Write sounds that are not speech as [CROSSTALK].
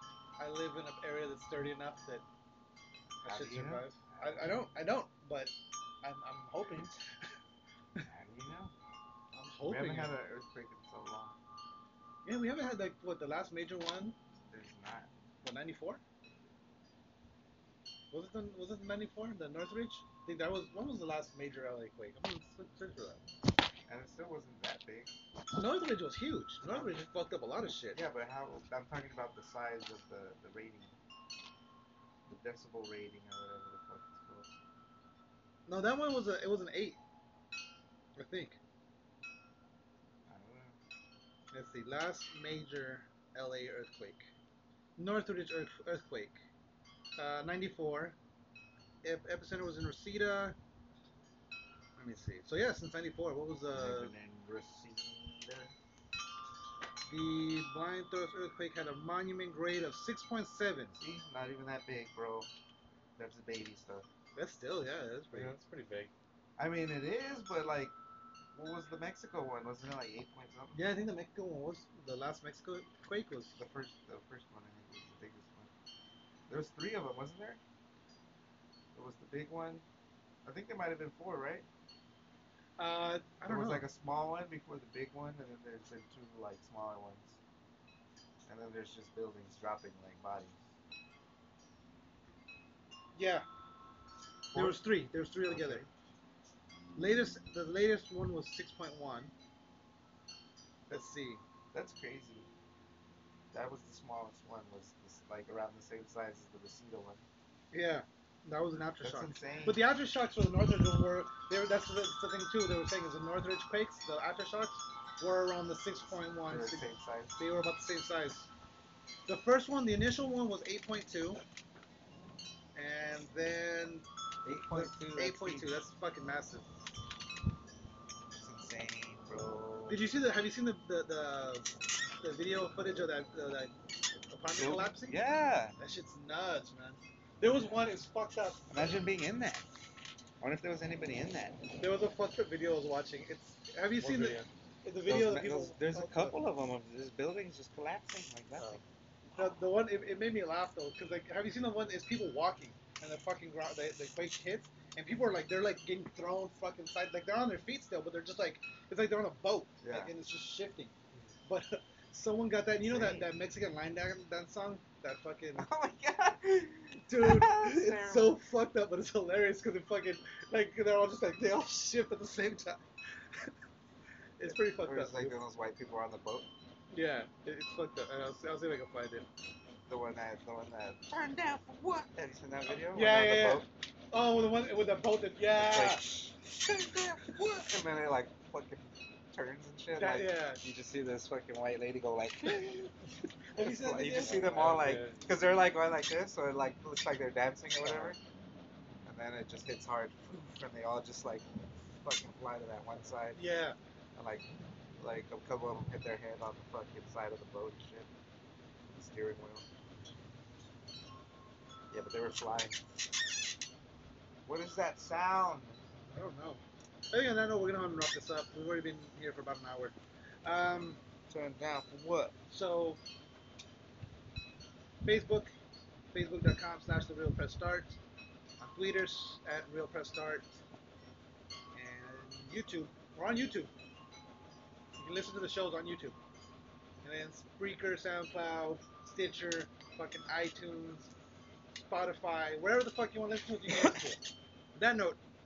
I live in an area that's sturdy enough that I How should do you know? survive. I, I don't, I don't, but I'm, I'm hoping. How do you know? I'm We [LAUGHS] hoping. haven't had an earthquake in so long. yeah, we haven't had like what the last major one, There's not. what '94? Was it the was it '94? The Northridge? I think that was when was the last major LA quake? I'm gonna search- search for that. And it still wasn't that big. Northridge was huge. Northridge fucked up a lot of shit. Yeah, but how? I'm talking about the size of the, the rating, the decibel rating, or whatever the fuck it's called. No, that one was a it was an eight, I think. I don't know. Let's see, last major LA earthquake. Northridge earth, earthquake. Uh, 94. Ep- epicenter was in Reseda. Let me see. So, yeah, since 94, what was uh, Living in Reseda. the Blind Throats earthquake had a monument grade of 6.7. See, not even that big, bro. That's the baby stuff. That's still, yeah, that's pretty Yeah, it's pretty big. I mean, it is, but like, What was the Mexico one? Wasn't it like eight point something? Yeah, I think the Mexico one was the last Mexico quake was. The first, the first one I think was the biggest one. There was three of them, wasn't there? There was the big one. I think there might have been four, right? Uh, I there don't was know. like a small one before the big one, and then there's been two like smaller ones, and then there's just buildings dropping like bodies. yeah, there Four? was three. There was three altogether. Latest, the latest one was six point one. Let's see. That's crazy. That was the smallest one. Was this, like around the same size as the Reseda one. Yeah, that was an That's aftershock. insane. But the aftershocks for the Northridge one were they were, that's the, the thing too. They were saying is the Northridge quakes, the aftershocks were around the 6.1. They're the six- same size. they were about the same size. The first one, the initial one was 8.2, and then Eight point two. 8.2. That's fucking massive. That's insane, bro. Did you see the? Have you seen the the, the, the video footage of that uh, that apartment Nope. collapsing? Yeah. That shit's nuts, man. There was one. It's fucked up. Imagine being in that. I wonder if there was anybody in that. There was a fucked up video I was watching. It's. Have you What seen video? the the video? Those- of the people, those- there's a of the- couple of them of these buildings just collapsing like that. Oh. The, the one it, it made me laugh though, because like, have you seen the one? It's people walking and the fucking ground, the, the quake hits, and people are like, they're like getting thrown fucking side, like they're on their feet still, but they're just like, it's like they're on a boat, like, Yeah. and it's just shifting. But [LAUGHS] someone got that, you know that, Insane. that Mexican line dance, dance song, that fucking [LAUGHS] Oh my god! dude, [LAUGHS] That's it's so terrible. fucked up, but it's hilarious because it fucking like they're all just like they all [LAUGHS] shift at the same time. [LAUGHS] it's pretty fucked Or up. it's like dude. those white people on the boat. yeah, it, it's fucked up. And I'll, see- I'll see if I can find it. The one that, the one that turned down for what? Have you seen that video? When Yeah, they're on yeah, yeah. the boat, Oh, the one with the boat that yeah. It's like, turned down for what? And then it like fucking turns and shit. That- like, yeah. You just see this fucking white lady [LAUGHS] go like. Have you seen that Like, [LAUGHS] you video? just see them all like, Yeah. because they're like going like this, or like looks like they're dancing or whatever. And then it just hits hard, and they all just like fucking fly to that one side. Yeah, and like like a couple of them hit their head on the fucking side of the boat and shit, the steering wheel. Yeah, but they were flying. What is that sound? I don't know. I think on that note, we're gonna have to wrap this up. We've already been here for about an hour. Um, Turned down for what? so Facebook, facebook.com slash the real press start, on Tweeters at real press start, and YouTube. We're on YouTube. You can listen to the shows on YouTube, and then Spreaker, SoundCloud, Stitcher, fucking iTunes, Spotify, [LAUGHS] wherever the fuck you want to listen to, it, you can listen to it. On that note,